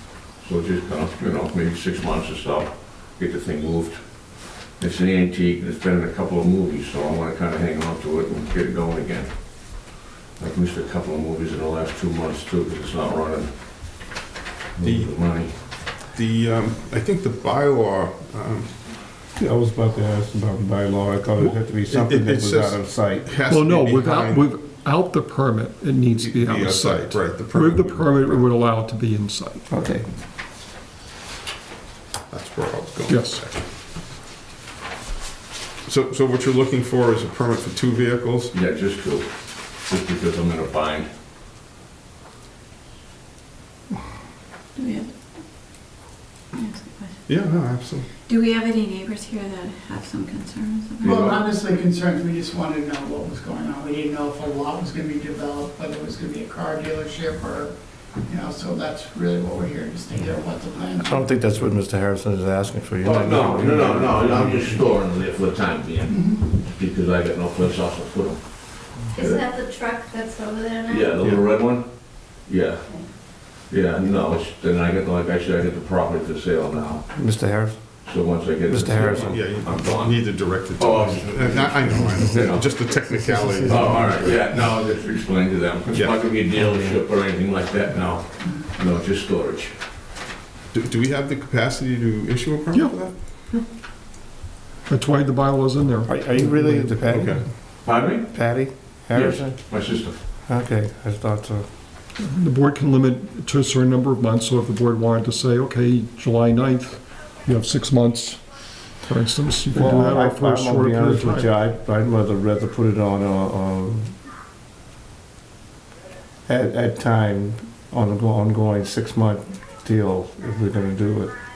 So just kind of, you know, maybe six months or so, get the thing moved. It's an antique, and it's been in a couple of movies, so I want to kind of hang on to it and get it going again. I've missed a couple of movies in the last two months too, because it's not running. The- money. The, um, I think the bylaw, um, I was about to ask about the bylaw, I thought it had to be It- something it that was says- out of sight. has Well, to no, be without, behind. without the permit, it needs to be Be out of outside, sight. right, the permit With the would- permit, it would allow it to be in sight. Okay. That's where I was going. Yes. So, so what you're looking for is a permit for two vehicles? Yeah, just to, just because I'm in a bind. do we have? That's a good question. Yeah, no, absolutely. Do we have any neighbors here that have some concerns about? Well, not necessarily concerns, we just wanted to know what was going on. We didn't know if a lot was gonna be developed, whether it was gonna be a car dealership or, you know, so that's really what we're here, just to hear what the plans I are. don't think that's what Mr. Harrison is asking for. You're Oh, not- no, no, no, no, I'm just storing it for the time Mm-hmm. being, because I got no place else to put them. Isn't that the truck that's over there now? Yeah, the little red one? Yeah. Yeah, no, it's, then I get, like I said, I get the property for sale now, Mr. Harrison? so once I get. it- Mr. Harrison. Yeah, you I'm you gone. need to direct it to Oh, us. Uh, I I know, I know, Yeah. just the technicality. Oh, all right, yeah, no, just explain to them, it's not gonna be a dealership or anything like that, no, no, just storage. Do, do we have the capacity to issue a Yeah. permit for that? That's why the bylaw's in there. Are are you really into Okay. Patty? Pardon me? Patty Harrison? My sister. Okay, I thought so. The board can limit to a certain number of months, so if the board wanted to say, okay, July 9th, you have six months, for instance, you can do that Well, I- or for a I'm gonna shorter be period honest of with you, time. I'd, I'd rather, rather put it on, uh, um, at, at time, on an ongoing six-month deal, if we're gonna do it.